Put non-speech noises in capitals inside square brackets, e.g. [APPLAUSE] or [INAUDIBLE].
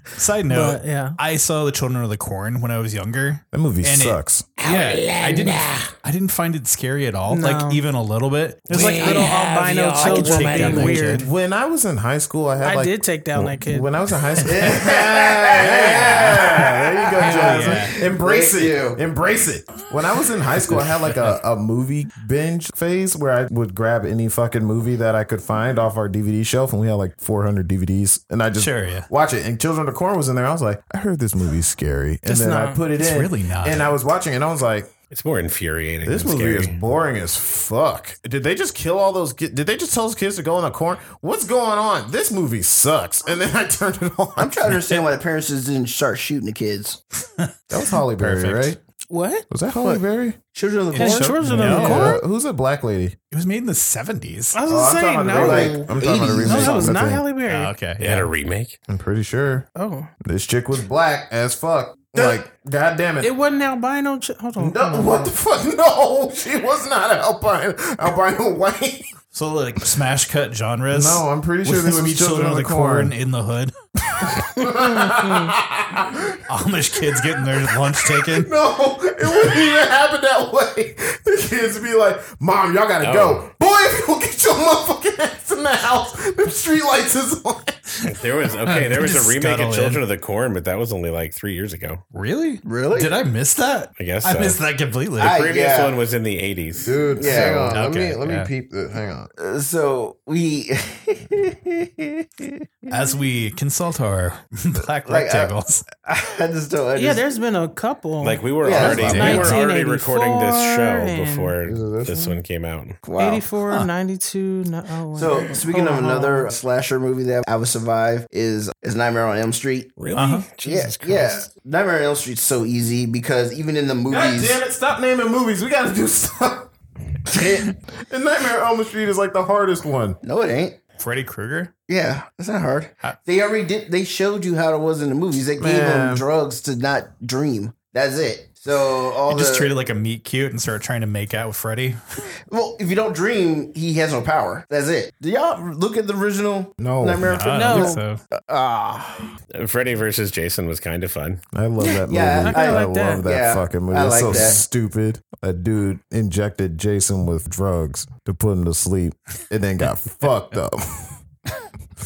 Side note, But, yeah. I saw The Children of the Corn when I was younger. That movie And it- sucks. Yeah, I didn't. I didn't find it scary at all. No. Like even a little bit. It was like like little albino I could children take that being little weird. kid. when I was in high school, I had I like did take down that kid. When I was in [LAUGHS] high school, Yeah. there you go, Hell Jasmine. Embrace Thank it. you. Embrace it. When I was in high school, I had like a, a movie binge phase where I would grab any fucking movie that I could find off our DVD shelf, and we had like 400 DVDs, and I just Sure, yeah. watch it. And Children of the Corn was in there. I was like, I heard this movie's scary, and then I not- put it it's in. really not. And I was watching, it, and I was like. It's more infuriating. This than movie scary. is boring as fuck. Did they just kill all those kids? Did they just tell those kids to go in the corn? What's going on? This movie sucks. And then I [LAUGHS] turned it on. I'm trying to understand why the parents just didn't start shooting the kids. That was Holly Berry, Perfect. right? what? Was that Holly Berry? Children of the That's Corn. true. Children of No. the Corn? Yeah. Who's a black lady? It was made in the seventies. I was Oh, I'm saying talking no. about the like, remake. I'm talking about the 80s. remake. no, that was That's not it. Halle Berry. okay. They had a remake. I'm pretty sure oh, this chick was black as fuck. Like, god damn it. it wasn't albino. Ch- Hold on. no, what the fuck? [LAUGHS] No, she was not an albino, albino [LAUGHS] white. So like smash cut genres. No, I'm pretty sure Would- this would was be Children of the Corn in the hood. Amish kids getting their lunch taken. [LAUGHS] No, it wouldn't even happen that way. The kids would be like, Mom, y'all gotta go. Boy, if you don't get your motherfucking ass in the house, the streetlights is on. There was okay. There was Just a [LAUGHS] remake scuttle of in. Children of the Corn, but that was only like three years ago. Really? Really? Did I miss that? I guess I so. missed that completely. I- Previous Yeah. one was in the eighties. Dude, Yeah, hang so, Let on. me- Okay, let me yeah. peep this. Hang on. So we [LAUGHS] As we consult our [LAUGHS] black Like, uh, rectangles. I just don't understand. Yeah, there's been a couple. Like we were Yeah, already that's we were already 1984 recording this show and- before Is it this this, one? came out. Wow. 84, 92. No, oh, wait, So wait. speaking Hold of on, hold another on. slasher movie that I would survive is is Nightmare on Elm Street. Really? Uh-huh. Jesus yeah, yeah. Nightmare on Elm Street's so easy because even in the God movies, damn it, stop naming movies. We gotta do stuff. and Nightmare on Elm Street is like the hardest one. no, it ain't. Freddy Krueger? Yeah, it's not hard. They already did. They showed you how it was in the movies. They gave them Man. drugs to not dream. That's it. So all Oh, You just the treat it like a meat cute and start trying to make out with Freddy. well, if you don't dream, he has no power. That's it. Do y'all look at the original No. Nightmare? I on don't Elm Oh, No. think so. Ah, Christ. Freddy versus Jason was kind of fun. I love that Yeah, movie. I- I, I like love that. that, Yeah, fucking movie. I it's like so that. stupid. A dude injected Jason with drugs to put him to sleep and [LAUGHS] then got fucked up.